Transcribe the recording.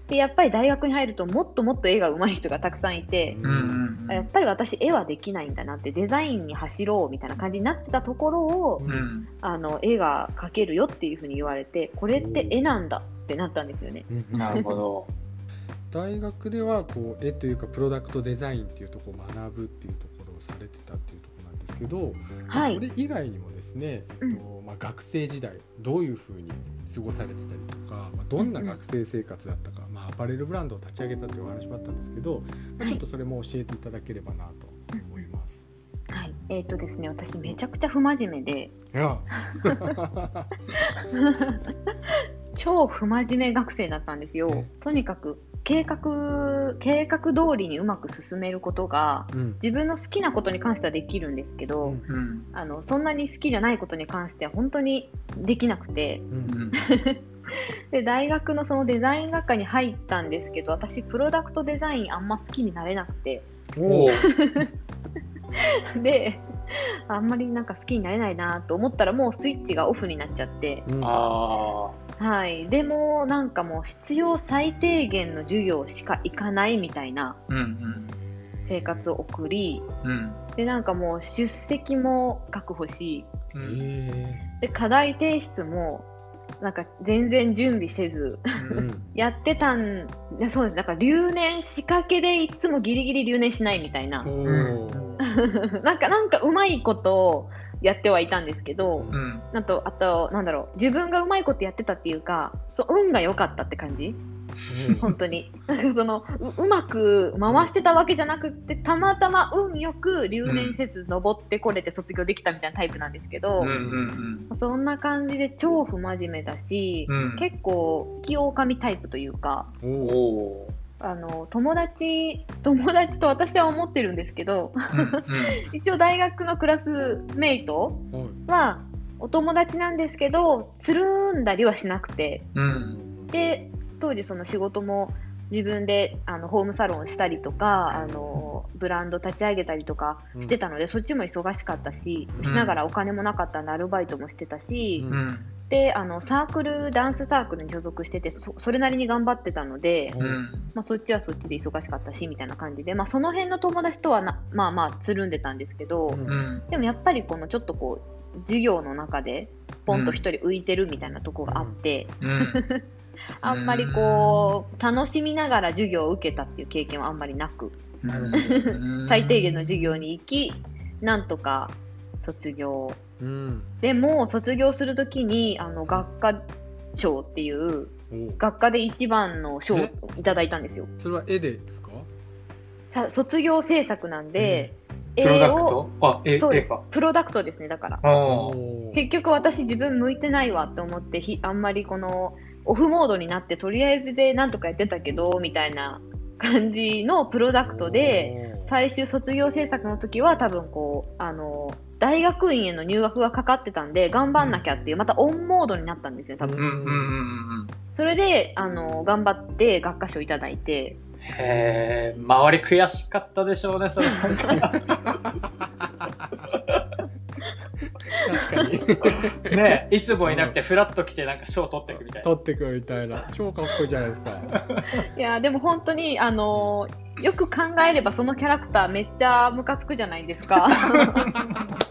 でやっぱり大学に入るともっともっと絵が上手い人がたくさんいて。うんうんやっぱり私絵はできないんだなってデザインに走ろうみたいな感じになってたところを、うんうんあの絵が描けるよっていうふうに言われてこれって絵なんだってなったんですよね。うん なるほど。大学ではこう絵というかプロダクトデザインっていうところを学ぶっていうところをされてたっていうところなんですけど、まあはいそれ以外にもですね、えっとまあ、学生時代どういうふうに過ごされてたりとか、まあ、どんな学生生活だったか、まあ、アパレルブランドを立ち上げたというお話もあったんですけど、まあ、ちょっとそれも教えていただければなと思います。はい、えっ、とですね私めちゃくちゃ不真面目で。いや。超不真面目学生だったんですよ。とにかく計画計画通りにうまく進めることがうん。自分の好きなことに関してはできるんですけど、うん。うんあのそんなに好きじゃないことに関しては本当にできなくて。ううん。んで大学のそのデザイン学科に入ったんですけど私プロダクトデザインあんま好きになれなくて。であんまりなんか好きになれないなと思ったらもうスイッチがオフになっちゃって、うん。あはい、でもなんかもう必要最低限の授業しか行かないみたいな生活を送りうん。うんでなんかもう出席も確保しうん。へで課題提出もなんか全然準備せずーうん。やってたんいやそうです。なんか留年仕掛けでいつもギリギリ留年しないみたいな。なんかなんかうまいことをやってはいたんですけど、うん。あとあとなんだろう自分がうまいことやってたっていうかそう運が良かったって感じ？本当に。なんかそのううまく回してたわけじゃなくってたまたま運よく留年せず登ってこれて卒業できたみたいなタイプなんですけど、うんうんそんな感じで超不真面目だし、うん。結構器用神タイプというか。おあの友達 友達と私は思ってるんですけどーうん。一応大学のクラスメイトはお友達なんですけどつるんだりはしなくて。うんで当時その仕事も自分であのホームサロンしたりとかあのブランド立ち上げたりとかしてたので、そっちも忙しかったし、うんしながらお金もなかったんでアルバイトもしてたし、うんうんであのサークルダンスサークルに所属しててそそれなりに頑張ってたので、うん。うんまあ、そっちはそっちで忙しかったしみたいな感じで、まあ、その辺の友達とはなまあまあつるんでたんですけど、うん。うんでもやっぱりこのちょっとこう授業の中でポンと一人浮いてるみたいなとこがあって、うん。あんまりこう楽しみながら授業を受けたっていう経験はあんまりなく 最低限の授業に行きなんとか卒業うん。でも卒業するときにあの学科賞っていう学科で一番の賞をいただいたんですよ。それは絵でですか？さ卒業制作なんで、プロダク絵をト？あえそうです。プロダクトですねだから。結局私自分向いてないわって思ってひあんまりこのオフモードになってとりあえずでなんとかやってたけどみたいな感じのプロダクトで最終卒業制作の時は多分こうあの大学院への入学がかかってたんで頑張んなきゃっていうまたオンモードになったんですよ多分、うんうんうんうん。それであの頑張って学科賞いただいて。へえ周り悔しかったでしょうねそれ 確かに。ねいつもいなくてフラッと来てなんか賞取っていくみたいな。取ってくみたいな。超かっこいいじゃないですか。いやでも本当にあのよく考えればそのキャラクターめっちゃムカつくじゃないですか。